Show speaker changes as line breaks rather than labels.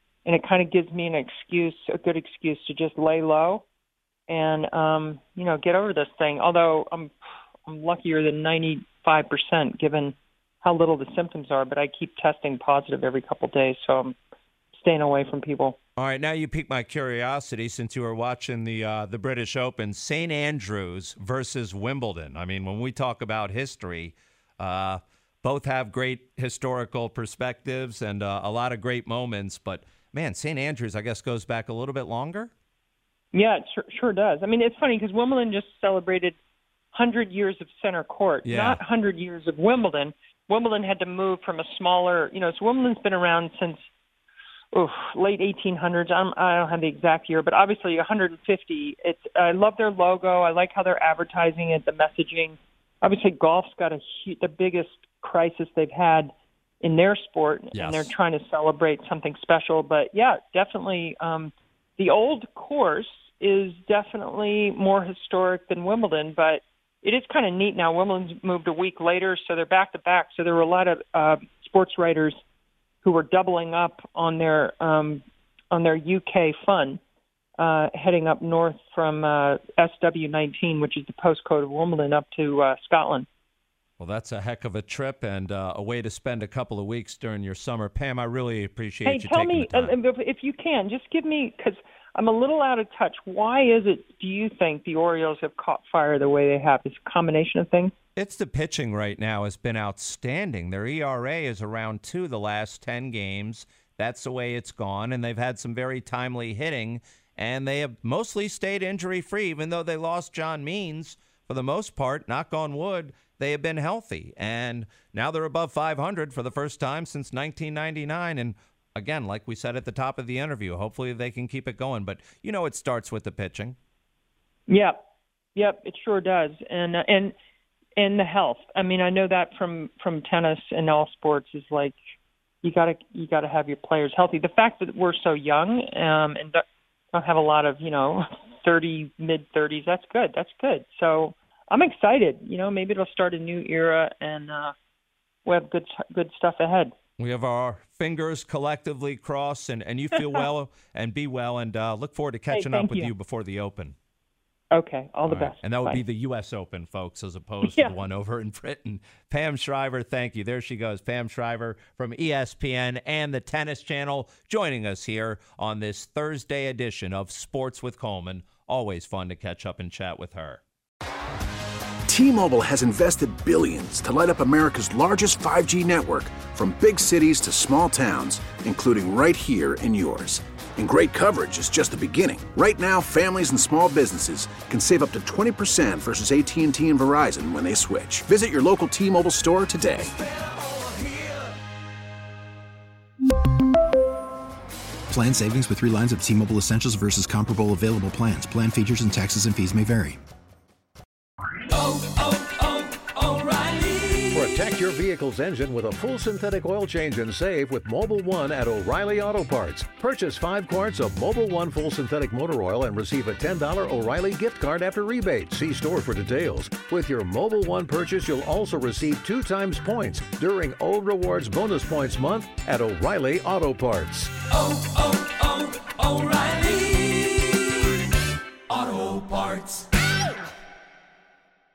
and it kind of gives me an excuse, a good excuse to just lay low and um, you know, get over this thing. Although I'm I'm luckier than 95% given how little the symptoms are, but I keep testing positive every couple of days, so I'm staying away from people.
All right, now you piqued my curiosity since you were watching the uh, the British Open, St Andrews versus Wimbledon. I mean, when we talk about history, uh, both have great historical perspectives and uh, a lot of great moments. But man, St. Andrews, I guess, goes back a little bit longer.
Yeah, it sure, sure does. I mean, it's funny because Wimbledon just celebrated 100 years of center court,
yeah.
not 100 years of Wimbledon. Wimbledon had to move from a smaller, you know, so Wimbledon's been around since oof, late 1800s. I'm, I don't have the exact year, but obviously 150. It's I love their logo. I like how they're advertising it, the messaging. Obviously, golf's got a the biggest crisis they've had in their sport,
yes.
and they're trying to celebrate something special. But yeah, definitely, um, the old course is definitely more historic than Wimbledon, but it is kind of neat now. Wimbledon's moved a week later, so they're back to back. So there were a lot of uh, sports writers who were doubling up on their um, on their UK fun, uh, heading up north from uh, SW19, which is the postcode of Wimbledon, up to uh, Scotland.
Well, that's a heck of a trip and uh, a way to spend a couple of weeks during your summer. Pam, I really appreciate
hey,
you
tell
taking
me. Uh, if you can, just give me because I'm a little out of touch. Why is it, do you think, the Orioles have caught fire the way they have? Is a combination of things?
It's the pitching right now has been outstanding. Their ERA is around two the last 10 games. That's the way it's gone. And they've had some very timely hitting. And they have mostly stayed injury free, even though they lost John Means for the most part. Knock on wood, they have been healthy. And now they're above 500 for the first time since 1999. And again, like we said at the top of the interview, hopefully they can keep it going. But you know, it starts with the pitching.
Yep, yep, it sure does, and uh, and and the health. I mean, I know that from from tennis and all sports is like you gotta you gotta have your players healthy. The fact that we're so young um, and don't have a lot of you know thirty mid thirties, that's good. That's good. So I'm excited. You know, maybe it'll start a new era and uh, we'll have good good stuff ahead.
We have our fingers collectively crossed, and, and you feel well and be well, and uh, look forward to catching
hey,
up with
you.
you. before the Open.
Okay, all, all the right. best.
And that would
Bye.
be the U.S. Open, folks, as opposed yeah. to the one over in Britain. Pam Shriver, thank you. There she goes, Pam Shriver from ESPN and the Tennis Channel, joining us here on this Thursday edition of Sports with Coleman. Always fun to catch up and chat with her.
T-Mobile has invested billions to light up America's largest 5G network from big cities to small towns, including right here in yours. And great coverage is just the beginning. Right now, families and small businesses can save up to 20% versus AT&T and Verizon when they switch. Visit your local T-Mobile store today.
Plan savings with 3 lines of T-Mobile Essentials versus comparable available plans. Plan features and taxes and fees may vary.
Protect your vehicle's engine with a full synthetic oil change and save with Mobil 1 at O'Reilly Auto Parts. Purchase five quarts of Mobil 1 full synthetic motor oil and receive a $10 O'Reilly gift card after rebate. See store for details. With your Mobil 1 purchase, you'll also receive two times points during O Rewards Bonus Points Month at O'Reilly Auto Parts.
Oh, oh, oh